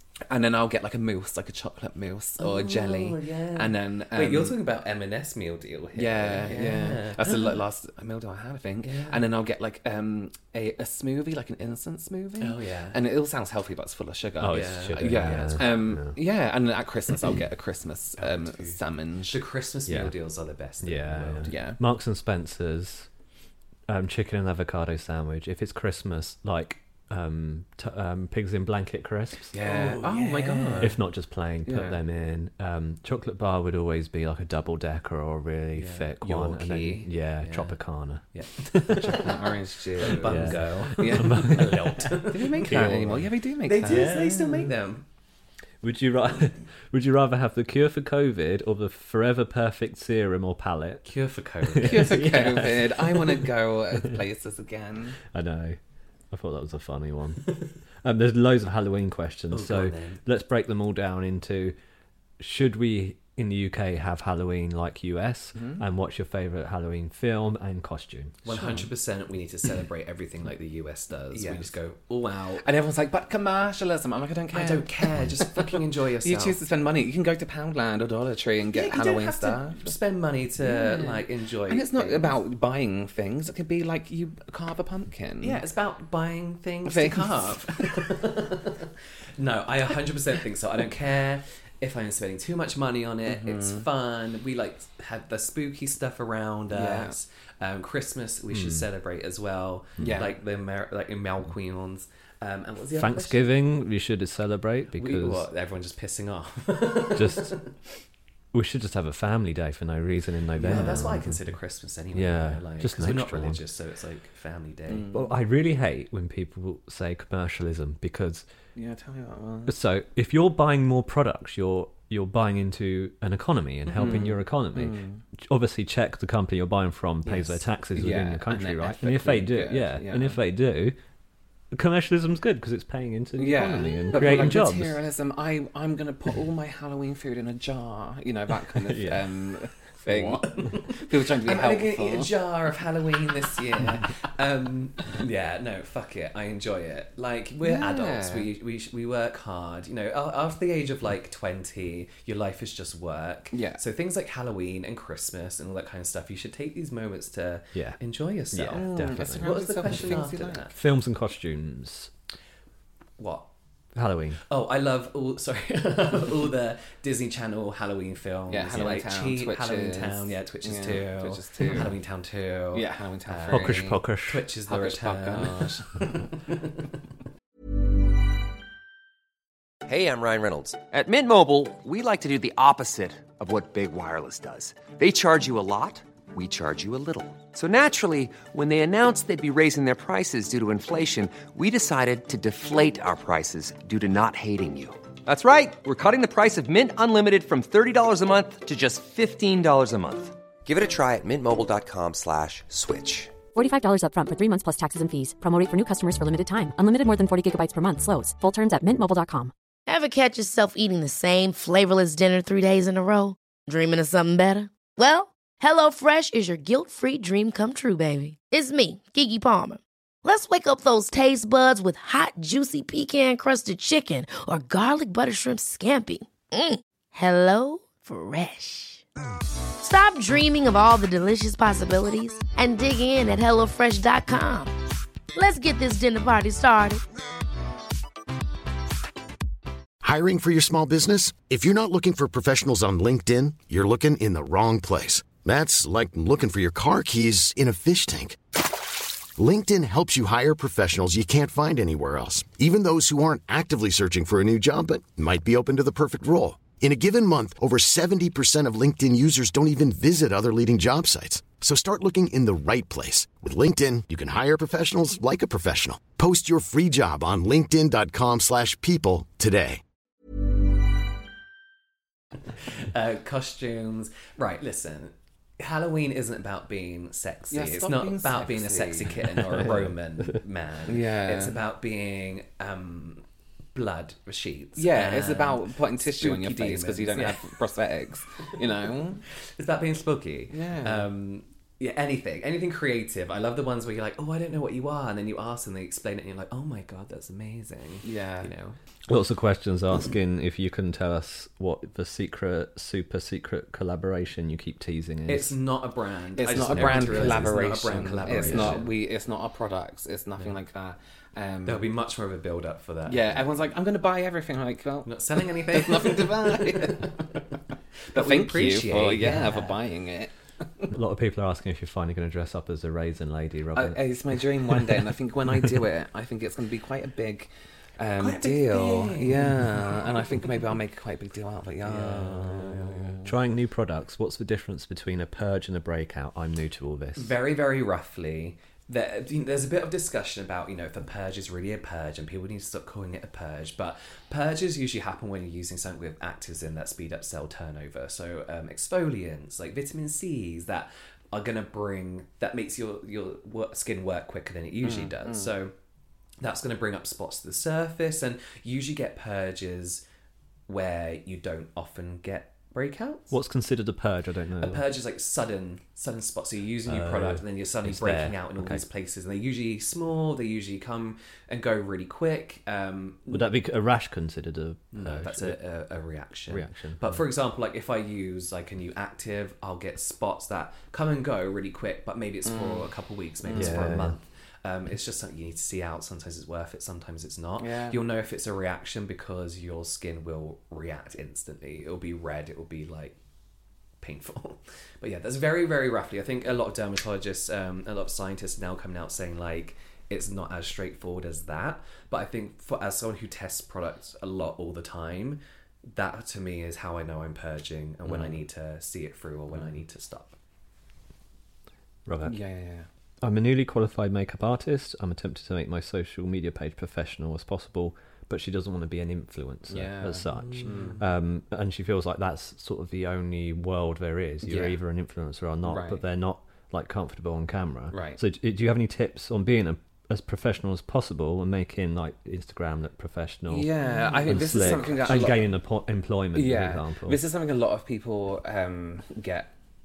and then I'll get like a mousse, like a chocolate mousse or a jelly, and then um, Oh, Wait, you're talking about M&S meal deal here. yeah, yeah, That's the la- last meal deal I had, I think. And then I'll get like um a, a smoothie, like an instant smoothie. Oh, yeah. And it all sounds healthy, but it's full of sugar. Oh, yeah. it's sugar, Yeah. yeah. Um, yeah. And at Christmas, I'll get a Christmas um salmon. The Christmas Yeah. meal deals are the best. In the Yeah, world. Yeah. Marks and Spencer's um, chicken and avocado sandwich. If it's Christmas, like um, t- um, pigs in blanket crisps. Yeah. Oh, Oh, my yeah. god. If not just plain, put Yeah. them in. Um, chocolate bar would always be like a double decker or a really thick one. And then, Yorkie. yeah, Yeah. Tropicana. Chocolate orange juice. Bun Yeah. girl. Yeah. A lot. Do they make Cool. that anymore? Yeah, they do make They that. do. They still make them. Would you rather? would you rather have the cure for COVID or the forever perfect serum or palette? Cure for COVID. Cure for COVID. I want to go places again. I know. I thought that was a funny one. um, there's loads of Halloween questions, Oh, go so on then. let's break them all down into: Should we in the UK have Halloween like US, Mm-hmm. and what's your favourite Halloween film and costume? One hundred percent. We need to celebrate everything like the US does. We Yes. just go all out. And everyone's like, but commercialism. I'm like, I don't care. I don't care. Just fucking enjoy yourself. You choose to spend money. You can go to Poundland or Dollar Tree and Yeah, get you don't Halloween have to stuff. spend money to like enjoy. And it's not things. about buying things. It could be like you carve a pumpkin. Yeah, it's about buying things, Things. to carve. no, I 100% think so. I don't care if I'm spending too much money on it. It's fun. We like have the spooky stuff around us. Um, Christmas we should celebrate as well. Yeah. like the Amer- like in Malquions. Um, and what's the other question? Thanksgiving, you should celebrate because We, what, everyone just pissing off. just we should just have a family day for no reason in November. Yeah, that's what I consider Christmas anyway. Yeah, you know, like, just an 'cause we're not extra one. religious, so it's like family day. Well, I really hate when people say commercialism because Yeah, tell me that one. so if you're buying more products, you're you're buying into an economy Mm-hmm. and helping your economy. Obviously, check the company you're buying from pays their Yes. taxes Mm. Yeah, within the and country, they're right? And if they ethically do, good, yeah, and yeah. if they do, commercialism's good because it's paying into the Yeah, economy and But creating like jobs. Materialism. I I'm gonna put all my Halloween food in a jar. You know that kind of Yeah. um, thing. People trying to be I'm helpful. only gonna eat a jar of Halloween this year. um, yeah, no, fuck it. I enjoy it. Like we're Yeah. adults. We we sh- we work hard. You know, a- after the age of like twenty, your life is just work. Yeah. So things like Halloween and Christmas and all that kind of stuff, you should take these moments to Yeah. enjoy yourself. Yeah. Mm, Definitely. surround What was the yourself with question things you after like. that? Films and costumes, What? Halloween. Oh, I love all sorry all the Disney Channel Halloween films. Yeah, Halloween like Town, Cheat, Halloween Twitches. Town, yeah, Twitches Yeah, Two, Twitches 2. Halloween Town Two, Yeah, Halloween Town Uh, three. Pokish pokish. Twitches the Hocus Return. Pocus. Hey, I'm Ryan Reynolds. At Mint Mobile, we like to do the opposite of what Big Wireless does. They charge you a lot, we charge you a little. So naturally, when they announced they'd be raising their prices due to inflation, we decided to deflate our prices due to not hating you. That's right. We're cutting the price of Mint Unlimited from $30 a month to just $15 a month. Give it a try at mintmobile.com slash switch. $45 upfront for three months plus taxes and fees. Promo rate for new customers for limited time. Unlimited more than 40 gigabytes per month. Slows. Full terms at mintmobile.com. Ever catch yourself eating the same flavorless dinner three days in a row? Dreaming of something better? Well, HelloFresh is your guilt free dream come true, baby. It's me, Gigi Palmer. Let's wake up those taste buds with hot, juicy pecan crusted chicken or garlic butter shrimp scampi. Mm. Hello Fresh. Stop dreaming of all the delicious possibilities and dig in at HelloFresh.com. Let's get this dinner party started. Hiring for your small business? If you're not looking for professionals on LinkedIn, you're looking in the wrong place. That's like looking for your car keys in a fish tank. LinkedIn helps you hire professionals you can't find anywhere else, even those who aren't actively searching for a new job but might be open to the perfect role. In a given month, over 70% of LinkedIn users don't even visit other leading job sites. So start looking in the right place. With LinkedIn, you can hire professionals like a professional. Post your free job on linkedin.com/people slash people today. uh, costumes. Right, listen. Halloween isn't about being sexy. Yeah, it's stop not being about being a sexy. sexy kitten or a Roman man. Yeah. It's about being um, blood sheets. Yeah, it's and about putting tissue on your spooky face because you don't demons. have prosthetics. You know. Is that being spooky? Yeah. Um, yeah, anything, anything creative. I love the ones where you're like, oh, I don't know what you are, and then you ask and they explain it, and you're like, oh my god, that's amazing. Yeah. You know. Lots of questions asking if you can tell us what the secret, super secret collaboration you keep teasing is. It's not a brand. I It's just not a know brand it is. It's not a brand collaboration. It's not, collaboration. we. It's not our products. It's nothing like that. Um, There'll be much more of a build up for that. yeah, everyone's like, I'm going to buy everything. I'm like, well, I'm not selling anything. there's nothing to buy. but we thank you appreciate, for yeah, yeah. for buying it. a lot of people are asking if you're finally going to dress up as a raisin lady, I, Robert. it's my dream one day, and I think when I do it, I think it's going to be quite a big. Um, Quite a big deal, thing. yeah, and I think maybe I'll make quite a big deal out of it. Yeah, Trying new products. What's the difference between a purge and a breakout? I'm new to all this. very very roughly there, there's a bit of discussion about you know if a purge is really a purge and people need to stop calling it a purge but purges usually happen when you're using something with actives in that speed up cell turnover so um, exfoliants like vitamin c's that are going to bring that makes your your work, skin work quicker than it usually does so that's going to bring up spots to the surface and you usually get purges where you don't often get breakouts What's considered a purge? I don't know. a purge is like sudden, sudden spots. So you use a new product and then you're suddenly breaking Oh, there. out in all Okay. these places. And they're usually small. They usually come and go really quick. Um, Would that be a rash considered a no, purge? that's a, a, a reaction. Oh, Reaction, But for example, like if I use like a new active, I'll get spots that come and go really quick. But maybe it's for a couple weeks. Maybe it's for Mm. Yeah. a month. Um, it's just something you need to see out. Sometimes it's worth it. Sometimes it's not. Yeah. You'll know if it's a reaction because your skin will react instantly. It'll be red. It will be like painful. But yeah, that's very, very roughly. I think a lot of dermatologists, um, a lot of scientists now coming out saying like it's not as straightforward as that. But I think for as someone who tests products a lot all the time, that to me is how I know I'm purging and when I need to see it through or when I need to stop. Robert. yeah, yeah, yeah. I'm a newly qualified makeup artist. I'm attempting to make my social media page professional as possible, but she doesn't want to be an influencer Yeah. Mm. as such. Um, and she feels like that's sort of the only world there is. You're Yeah. either an influencer or not, Right. but they're not like comfortable on camera. Right. So, d- do you have any tips on being a, as professional as possible and making like Instagram look professional? Yeah, I think and this slick is something that a and lot- gaining apo- employment, for example. This is something a lot of people um, get